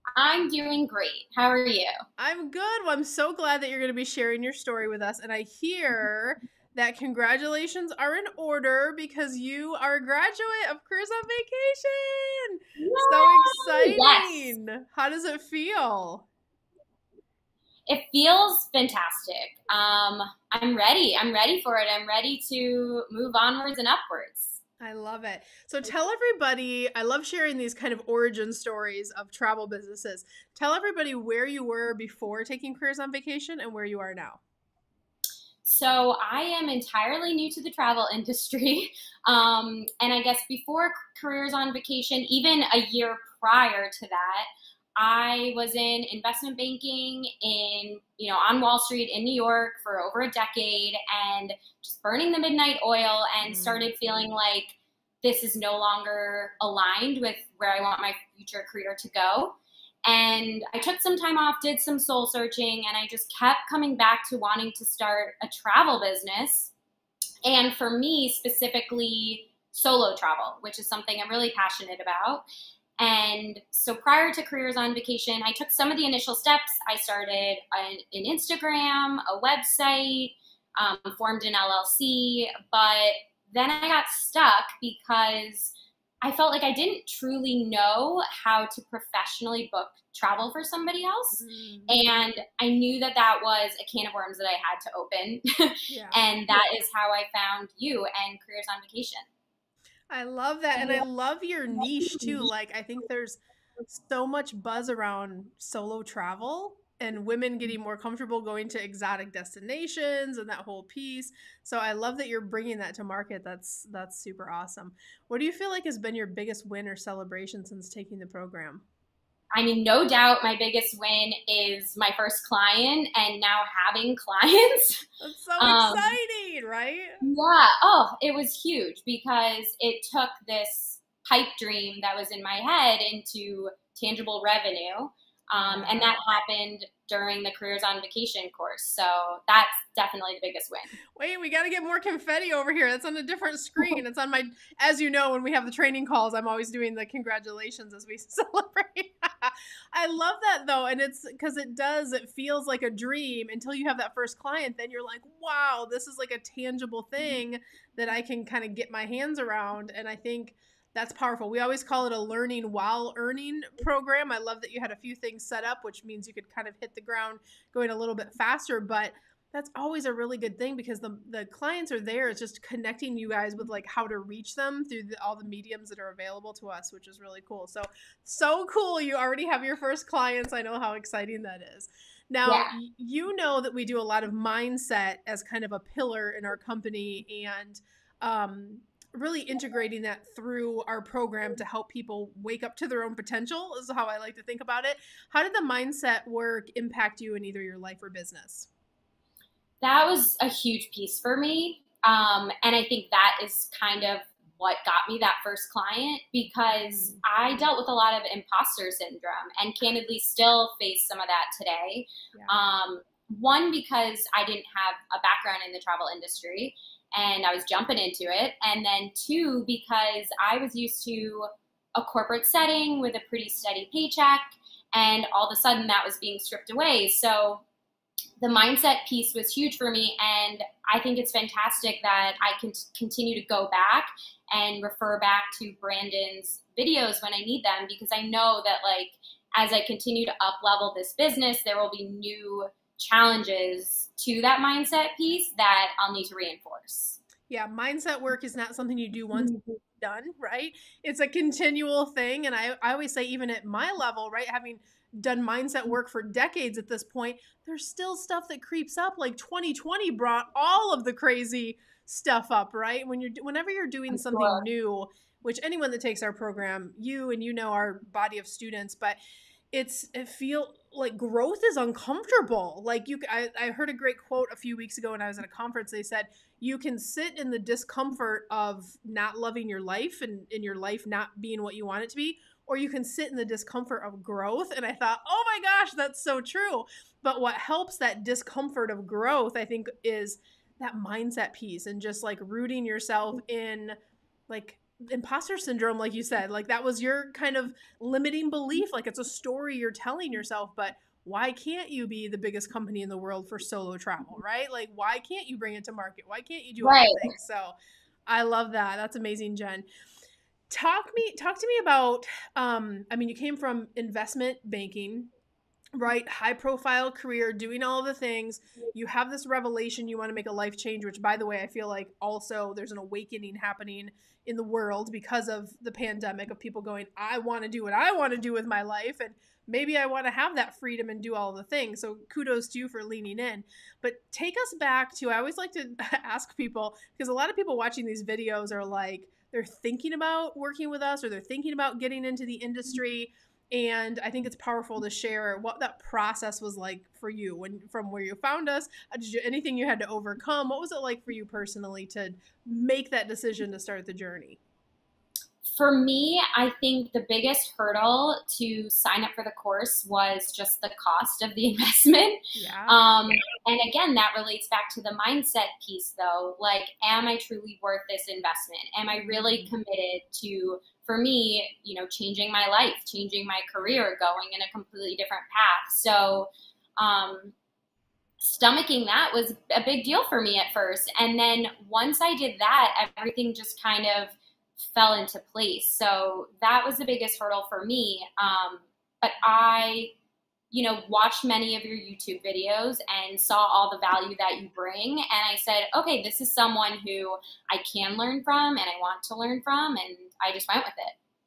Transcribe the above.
I'm doing great. How are you? I'm good. Well, I'm so glad that you're going to be sharing your story with us. And I hear that congratulations are in order because you are a graduate of Careers on Vacation. Yay! So exciting. Yes. How does it feel? It feels fantastic. Um, I'm ready. I'm ready for it. I'm ready to move onwards and upwards. I love it. So tell everybody, I love sharing these kind of origin stories of travel businesses. Tell everybody where you were before taking careers on vacation and where you are now. So I am entirely new to the travel industry. Um, and I guess before careers on vacation, even a year prior to that, I was in investment banking in, you know, on Wall Street in New York for over a decade and just burning the midnight oil and mm. started feeling like this is no longer aligned with where I want my future career to go. And I took some time off, did some soul searching, and I just kept coming back to wanting to start a travel business. And for me, specifically, solo travel, which is something I'm really passionate about. And so prior to Careers on Vacation, I took some of the initial steps. I started an, an Instagram, a website, um, formed an LLC, but then I got stuck because I felt like I didn't truly know how to professionally book travel for somebody else. Mm. And I knew that that was a can of worms that I had to open. yeah. and that is how I found you and Careers on Vacation. I love that. And I love your niche too. Like, I think there's so much buzz around solo travel and women getting more comfortable going to exotic destinations and that whole piece. So I love that you're bringing that to market. That's that's super awesome. What do you feel like has been your biggest win or celebration since taking the program? I mean, no doubt my biggest win is my first client and now having clients. That's so um, exciting, right? Yeah. Oh, it was huge because it took this pipe dream that was in my head into tangible revenue. Um, and that happened during the Careers on Vacation course. So that's definitely the biggest win. Wait, we got to get more confetti over here. That's on a different screen. It's on my, as you know, when we have the training calls, I'm always doing the congratulations as we celebrate. I love that though. And it's because it does, it feels like a dream until you have that first client. Then you're like, wow, this is like a tangible mm-hmm. thing that I can kind of get my hands around. And I think, that's powerful. We always call it a learning while earning program. I love that you had a few things set up, which means you could kind of hit the ground going a little bit faster. But that's always a really good thing because the the clients are there. It's just connecting you guys with like how to reach them through the, all the mediums that are available to us, which is really cool. So so cool. You already have your first clients. I know how exciting that is. Now, yeah. you know that we do a lot of mindset as kind of a pillar in our company and um, really integrating that through our program to help people wake up to their own potential is how I like to think about it. How did the mindset work impact you in either your life or business? That was a huge piece for me. Um, and I think that is kind of what got me that first client because mm. I dealt with a lot of imposter syndrome and candidly still face some of that today. Yeah. Um, one, because I didn't have a background in the travel industry and I was jumping into it. And then two, because I was used to a corporate setting with a pretty steady paycheck, and all of a sudden that was being stripped away. So the mindset piece was huge for me, and I think it's fantastic that I can continue to go back and refer back to Brandon's videos when I need them because I know that like as I continue to up level this business, there will be new challenges to that mindset piece that I'll need to reinforce. Yeah, mindset work is not something you do once mm-hmm. done, right? It's a continual thing. And I, I always say, even at my level, right, having done mindset work for decades at this point, there's still stuff that creeps up. Like 2020 brought all of the crazy stuff up, right? When you're whenever you're doing something new, which anyone that takes our program, you and you know our body of students, but it's it feel like growth is uncomfortable. Like you I, I heard a great quote a few weeks ago when i was at a conference. They said you can sit in the discomfort of not loving your life and in your life not being what you want it to be or you can sit in the discomfort of growth. And i thought oh my gosh that's so true. But what helps that discomfort of growth i think is that mindset piece and just like rooting yourself mm. in like imposter syndrome like you said like that was your kind of limiting belief like it's a story you're telling yourself but why can't you be the biggest company in the world for solo travel right? Like why can't you bring it to market? Why can't you do right. things? So i love that. That's amazing jen. Talk me talk to me about um i mean you came from investment banking right? High profile career doing all the things. You have this revelation you want to make a life change which by the way i feel like also there's an awakening happening in the world because of the pandemic of people going i want to do what i want to do with my life and maybe i want to have that freedom and do all the things. So kudos to you for leaning in. But take us back to i always like to ask people because a lot of people watching these videos are like they're thinking about working with us or they're thinking about getting into the industry and I think it's powerful to share what that process was like for you when from where you found us. Uh, did you anything you had to overcome? What was it like for you personally to make that decision to start the journey? For me, I think the biggest hurdle to sign up for the course was just the cost of the investment. Yeah. Um, and again, that relates back to the mindset piece, though. Like, am I truly worth this investment? Am I really mm-hmm. committed to for me, you know, changing my life, changing my career, going in a completely different path. So, um, stomaching that was a big deal for me at first. And then once I did that, everything just kind of fell into place. So that was the biggest hurdle for me. Um, but I, you know, watched many of your YouTube videos and saw all the value that you bring. And I said, okay, this is someone who I can learn from and I want to learn from. And I just went with it.